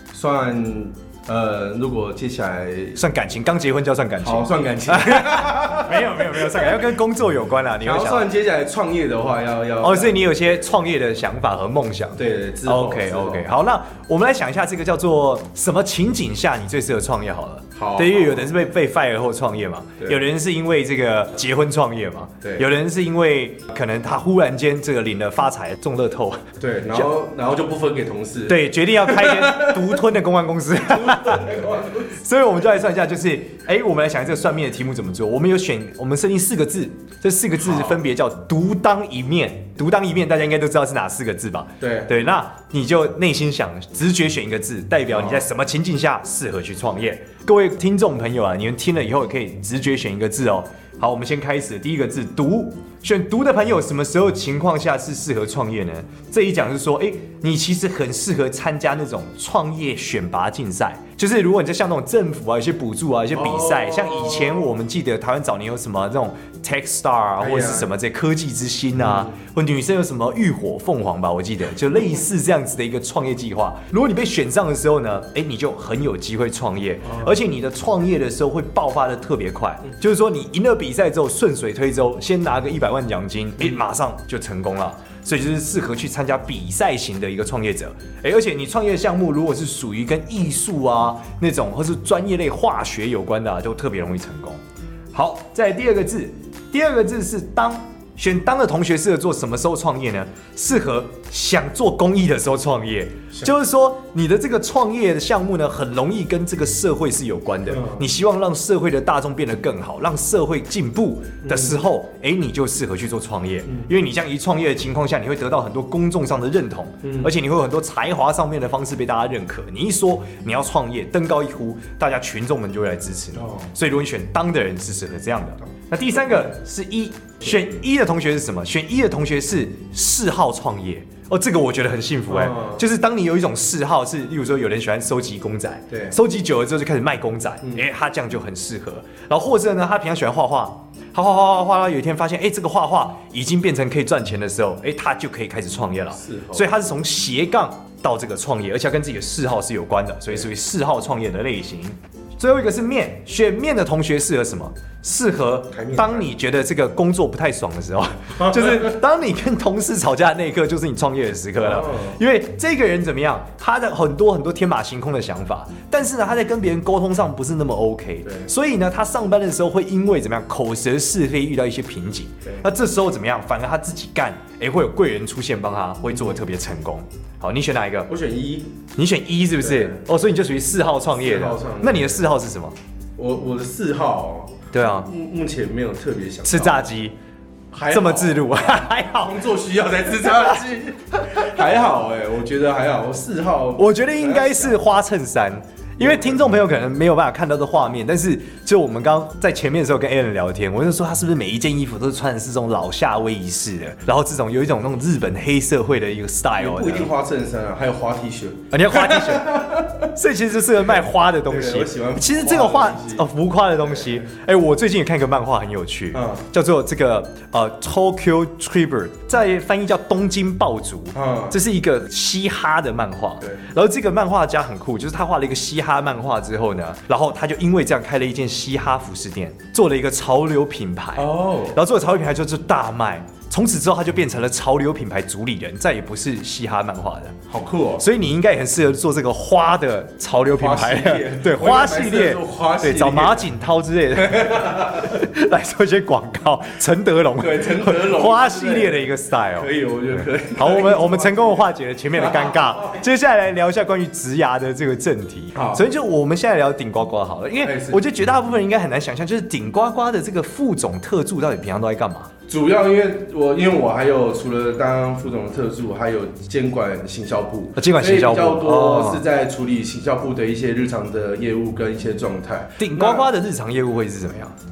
算呃，如果接下来算感情，刚结婚就要算感情？好算感情， 没有没有没有算感情，要跟工作有关啦。你然会后想算接下来创业的话，要要哦，所以你有些创业的想法和梦想。对对之后 OK 之后 OK，好，那我们来想一下这个叫做什么情景下你最适合创业好了。好对，因为好有的人是被被 fire 后创业嘛，对有的人是因为这个结婚创业嘛，对有的人是因为可能他忽然间这个领了发财中乐透，对，然后然后就不分给同事，对，决定要开一间独吞的公关公司，所以我们就来算一下，就是哎、我们来想这个算命的题目怎么做。我们有选，我们设定四个字，这四个字好分别叫“独当一面”，“独当一面”大家应该都知道是哪四个字吧？对对，那你就内心想，直觉选一个字，代表你在什么情境下适合去创业。各位听众朋友啊，你们听了以后也可以直觉选一个字哦。好，我们先开始，第一个字“独”，选“独”的朋友，什么时候情况下是适合创业呢？这一讲是说，哎、你其实很适合参加那种创业选拔竞赛，就是如果你在像那种政府啊、一些补助啊、一些比赛，哦像以前我们记得台湾早年有什么那种 Tech Star 啊，哎呀或者是什么这科技之星啊，或女生有什么浴火凤凰吧，我记得就类似这样子的一个创业计划。如果你被选上的时候呢，哎，你就很有机会创业，而且你的创业的时候会爆发的特别快，就是说你赢了比赛之后顺水推舟，先拿个一百万奖金，哎，马上就成功了。所以就是适合去参加比赛型的一个创业者，哎，而且你创业项目如果是属于跟艺术啊那种，或是专业类化学有关的、啊，就特别容易成功。好，再来第二个字，第二个字是当。选当的同学适合做什么时候创业呢？适合想做公益的时候创业，就是说你的这个创业的项目呢，很容易跟这个社会是有关的。嗯你希望让社会的大众变得更好，让社会进步的时候，哎、你就适合去做创业，因为你这样一创业的情况下，你会得到很多公众上的认同，而且你会有很多才华上面的方式被大家认可。你一说你要创业，登高一呼，大家群众们就会来支持你。哦所以如果你选当的人是适合这样的。那第三个是一，选一的同学是什么？选一的同学是嗜好创业。哦，这个我觉得很幸福哎、哦就是当你有一种嗜好是，例如说有人喜欢收集公仔，对嗯收集久了之后就开始卖公仔，哎、他这样就很适合。然后或者呢，他平常喜欢画画，他画画画画画到有一天发现，哎、这个画画已经变成可以赚钱的时候，哎、他就可以开始创业了。是哦所以他是从斜杠到这个创业，而且要跟自己的嗜好是有关的，所以属于嗜好创业的类型。最后一个是面，选面的同学适合什么？适合开面当你觉得这个工作不太爽的时候， 就是当你跟同事吵架的那一刻，就是你创业的时刻了哦。因为这个人怎么样，他的很多很多天马行空的想法，但是呢，他在跟别人沟通上不是那么 OK，对所以呢，他上班的时候会因为怎么样口舌是非遇到一些瓶颈对，那这时候怎么样，反而他自己干，哎，会有贵人出现帮他，会做的特别成功。好，你选哪一个？我选一，你选一是不是嗯对？哦，所以你就属于四号创业的四号创业。那你的四号是什么？我我的嗜好哦，对啊，目目前没有特别想到吃炸，鸡，还好这么自，录， 还好。工作需要才吃炸鸡，还好哎，我觉得还好，我嗜好，我觉得应该是花衬衫，因为听众朋友可能没有办法看到的画面，但是就我们刚刚在前面的时候跟 Alan 聊天，我就说他是不是每一件衣服都是穿的是这种老夏威夷式的，然后这种有一种那种日本黑社会的一个 style，也的不一定花衬衫啊，还有花 T 恤，啊，你要花 T 恤，所以其实就适合卖花的东西对我喜欢。其实这个画花的东西哦，浮夸的东西。哎，我最近也看一个漫画很有趣嗯，叫做这个呃 Tokyo Tribute，在翻译叫东京爆竹嗯。这是一个嘻哈的漫画。对然后这个漫画家很酷，就是他画了一个嘻哈漫画之后呢，然后他就因为这样开了一间嘻哈服饰店，做了一个潮流品牌。哦然后做的潮流品牌就是大卖。从此之后，他就变成了潮流品牌主理人，再也不是嘻哈漫画的。好酷哦！所以你应该也很适合做这个花的潮流品牌 花系列，对我也花蛮系适合列做花，系对列找马景涛之类的 来做一些广告。陈德容，对陈德容 花系列的一个 style，可以，我觉得可以。好，我们我们成功的化解了前面的尴 尬，接下来聊一下关于植牙的这个正题。好所以就我们现在聊顶呱呱好了，因为哎是我觉得绝大部分人应该很难想象，就是顶呱呱的这个副总特助到底平常都在干嘛？主要因为我因为我还有除了当副总的特助，还有监管行销部啊，监管行销部所以比较哦多是在处理行销部的一些日常的业务跟一些状态。顶呱呱的日常业务会是怎么样？